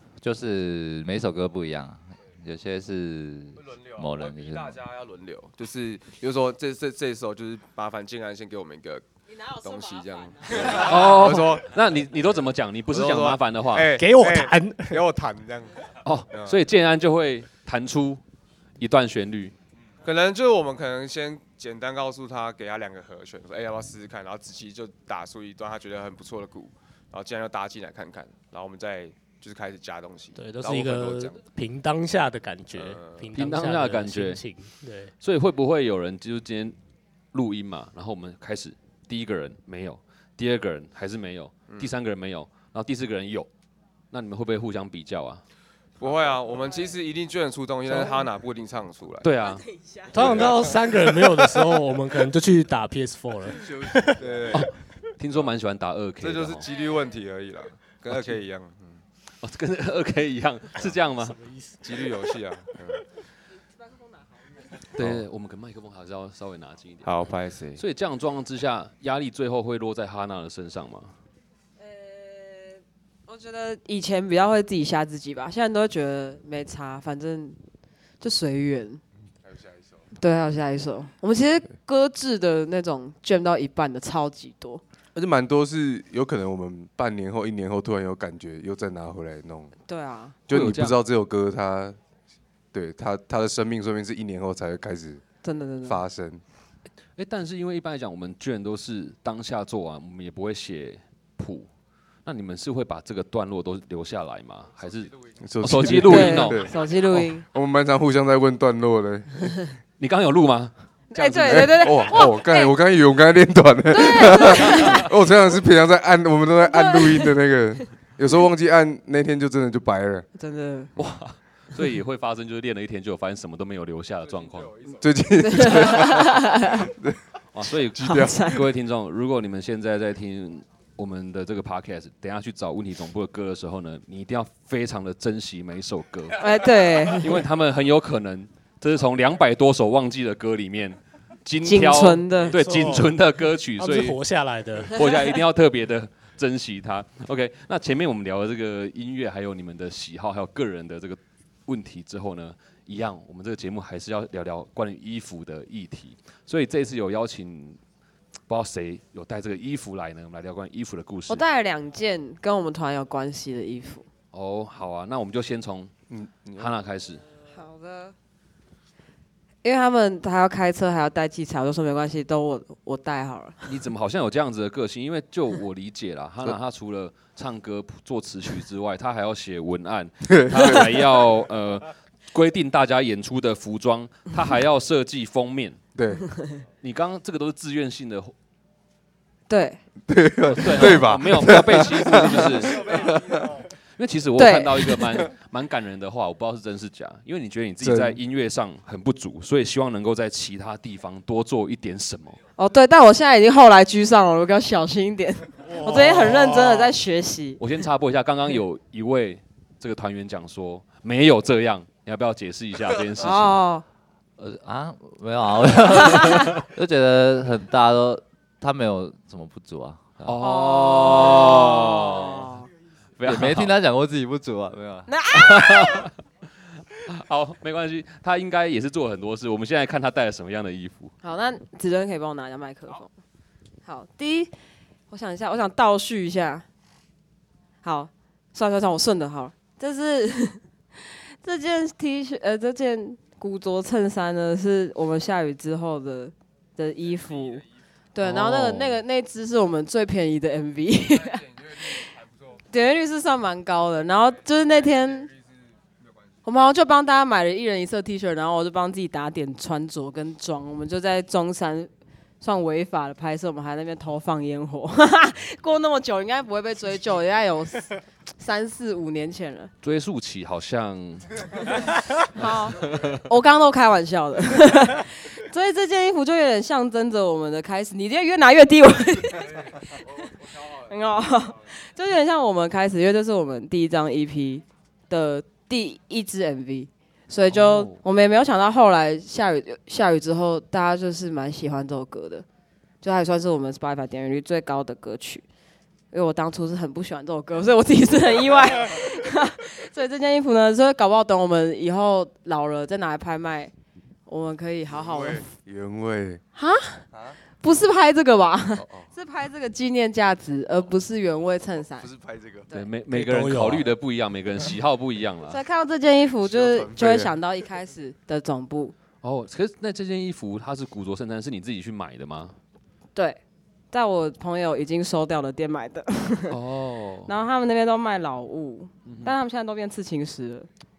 就是每首歌不一样，啊有些是轮流啊，某我人逼就是大家要轮流，就是比如说这这这时候就是麻烦静安先给我们一个东西这样，哦我说那你你都怎么讲？你不是讲麻烦的话哎给我哎弹。给我弹这样，哦，哎所以建安就会弹出一段旋律，可能就是我们可能先简单告诉他，给他两个和弦，说哎、要不要试试看，然后子琪就打出一段他觉得很不错的鼓，然后竟然就搭进来看看，然后我们再就是开始加东西，对，都然后是一我们个这样凭当下的感觉呃，凭凭当当下下的感觉心情对，所以会不会有人就是今天录音嘛？然后我们开始第一个人没有，第二个人还是没有，嗯第三个人没有，然后第四个人有，那你们会不会互相比较啊？不会啊，我们其实一定卷得出东西，但是哈娜不一定唱得出来。对啊，通常到三个人没有的时候，我们可能就去打 PS4 了。对，啊听说蛮喜欢打二 K，这就是几率问题而已啦，跟二 K 一样， 嗯哦跟二 K 一样，是这样吗？几率游戏啊。嗯对，我们跟麦克风还是要稍微拿近一点。 哦好，拍谁？所以这样状况之下，压力最后会落在哈娜的身上吗？呃，我觉得以前比较会自己吓自己吧，现在都会觉得没差，反正就随缘。对，还有下一首。我们其实搁置的那种卷到一半的超级多，而且蛮多是有可能我们半年后、一年后突然有感觉，又再拿回来弄。对啊，就会有你这不样知道这首歌它，对它它的生命，说明是一年后才会开始真的真的。发生。哎、但是因为一般来讲，我们卷都是当下做完，我们也不会写谱。那你们是会把这个段落都留下来吗？还是手哦手机录音哦对，啊手机录音。我们蛮常互相在问段落的。你刚刚有录吗？哎，对对对对，哇哦，刚才我刚才以为我们刚才练短了。 我常常是平常在按，我们都在按录音的那个，有时候忘记按，那天就真的就白了。真的 所以也会发生，就是练了一天就有发现什么都没有留下的状况最近啊。所 以好惨。各位听众，如果你们现在在听我们的这个 podcast，等一下去找问题总部的歌的时候呢，你一定要非常的珍惜每一首歌，哎， 对，因为他们很有可能这是从两百多首忘记的歌里面精仅挑存的。对仅存的歌曲，他所们以是活下来的，我想一定要特别的珍惜它。OK，那前面我们聊了这个音乐，还有你们的喜好，还有个人的这个问题之后呢，一样，我们这个节目还是要聊聊关于衣服的议题。所以这一次有邀请，不知道谁有带这个衣服来呢，我们来聊关于衣服的故事我。带了两件跟我们团有关系的衣服。哦，好啊，那我们就先从嗯哈娜开始。好的。因为他们还要开车，还要带器材，我就说没关系，都我我带好了。你怎么好像有这样子的个性？因为就我理解 啦，哈娜她除了唱歌、作词曲之外，她还要写文 案，她还要呃规定大家演出的服装，她还要设计封面， 对你刚刚这个都是自愿性 的， 对，对对吧哦没有没有被欺负，是不是？因为其实我有对看到一个蛮 蛮感人的话，我不知道是真是假。因为你觉得你自己真在音乐上很不足，所以希望能够在其他地方多做一点什么。哦对，但我现在已经后来居上了，我要小心一点。我昨天很认真的在学习。我先插播一下，刚刚有一位这个团员讲说没有这样，你要不要解释一下这件事情？ 哦，呃啊，没有啊，我就 觉得很大家都他没有什么不足啊，哦，不要也没听他讲过自己不足啊，没有啊。好，没关系，他应该也是做了很多事。我们现在看他带了什么样的衣服。好，那子珍可以帮我拿一下麦克风。好，第一，我想一下，我想倒叙一下。好，算了算了算了，我顺的好了。这是 这件 T 恤，呃，这件古着衬衫呢，是我们下雨之后的的衣服。对，然后那个、那个那只是我们最便宜的 MV，点阅 率是算蛮高的。然后就是那天，我们好像就帮大家买了一人一色 T 恤，然后我就帮自己打点穿着跟妆。我们就在中山算违法的拍摄，我们还在那边偷放烟火。 过那么久，应该不会被追究，应该有三四五年前了。追溯起好像好，我刚刚都开玩笑的， 所以这件衣服就有点象征着我们的开始。你这越拿越低，我很好，就有点像我们开始，因为这是我们第一张 E EP 的第一支 MV，所以就哦我们也没有想到后来下雨下雨之后，大家就是蛮喜欢这首歌的，就还算是我们 Spotify 点阅率最高的歌曲。因为我当初是很不喜欢这首歌，所以我自己是很意外。 所以这件衣服呢，所以搞不好等我们以后老了再拿来拍卖，我们可以好好的，原味啊不是拍这个吧？哦哦，是拍这个纪念价值，而不是原味衬衫不。是拍这个，对对每每个人都有啊考虑的不一样，每个人喜好不一样 啦所。以看到这件衣服，就是需要团费就会想到一开始的总部。哦，可是那这件衣服它是古着衬衫，是你自己去买的吗？对，在我朋友已经收掉的店买的，哦，嗯 然后他们那边都卖老物，但他们现在都变刺青师了。